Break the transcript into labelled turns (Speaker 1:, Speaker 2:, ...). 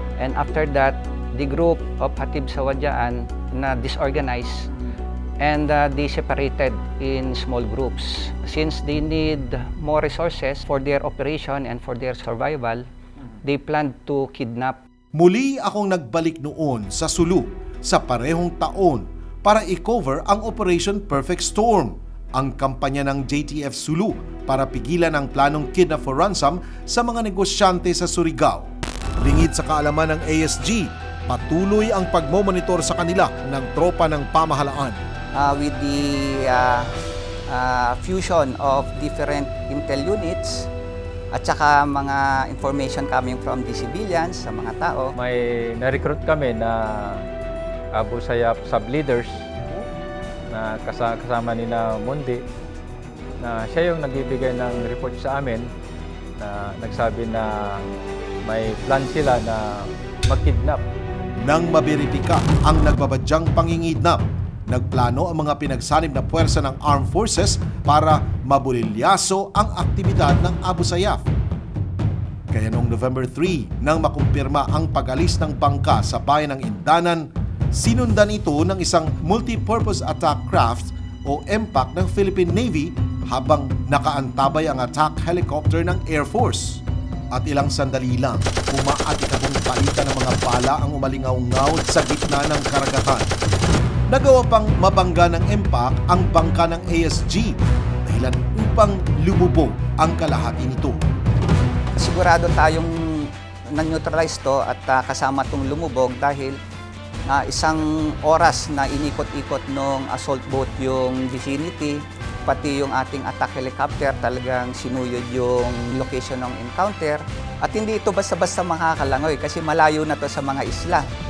Speaker 1: and after that, the group of Hatib Sawadyaan na disorganized and uh, they separated in small groups. Since they need more resources for their operation and for their survival, they planned to kidnap
Speaker 2: Muli akong nagbalik noon sa Sulu sa parehong taon para i-cover ang Operation Perfect Storm, ang kampanya ng JTF Sulu para pigilan ang planong kidnap for ransom sa mga negosyante sa Surigao. Lingid sa kaalaman ng ASG, patuloy ang pagmomonitor sa kanila ng tropa ng pamahalaan.
Speaker 1: Uh, with the uh, uh, fusion of different intel units at saka mga information coming from the civilians sa mga tao.
Speaker 3: may na-recruit kami na Abu Sayyaf sub-leaders na kasa- kasama ni na Mundi na siya yung nagbibigay ng report sa amin na nagsabi na may plan sila na mag-kidnap.
Speaker 2: Nang maberipika ang nagbabadyang pangingidnap, nagplano ang mga pinagsanib na puwersa ng armed forces para mabulilyaso ang aktibidad ng Abu Sayyaf. Kaya noong November 3, nang makumpirma ang pag-alis ng bangka sa bayan ng Indanan, sinundan ito ng isang multi-purpose attack craft o MPAC ng Philippine Navy habang nakaantabay ang attack helicopter ng Air Force. At ilang sandali lang, umaatikabong palitan ng mga bala ang umalingaw-ngaw sa gitna ng karagatan. Nagawa pang mabangga ng MPAC ang bangka ng ASG dahilan upang lumubog ang kalahati nito.
Speaker 1: Sigurado tayong na-neutralize to at uh, kasama tong lumubog dahil na isang oras na inikot-ikot nung assault boat yung vicinity, pati yung ating attack helicopter talagang sinuyod yung location ng encounter. At hindi ito basta-basta makakalangoy kasi malayo na to sa mga isla.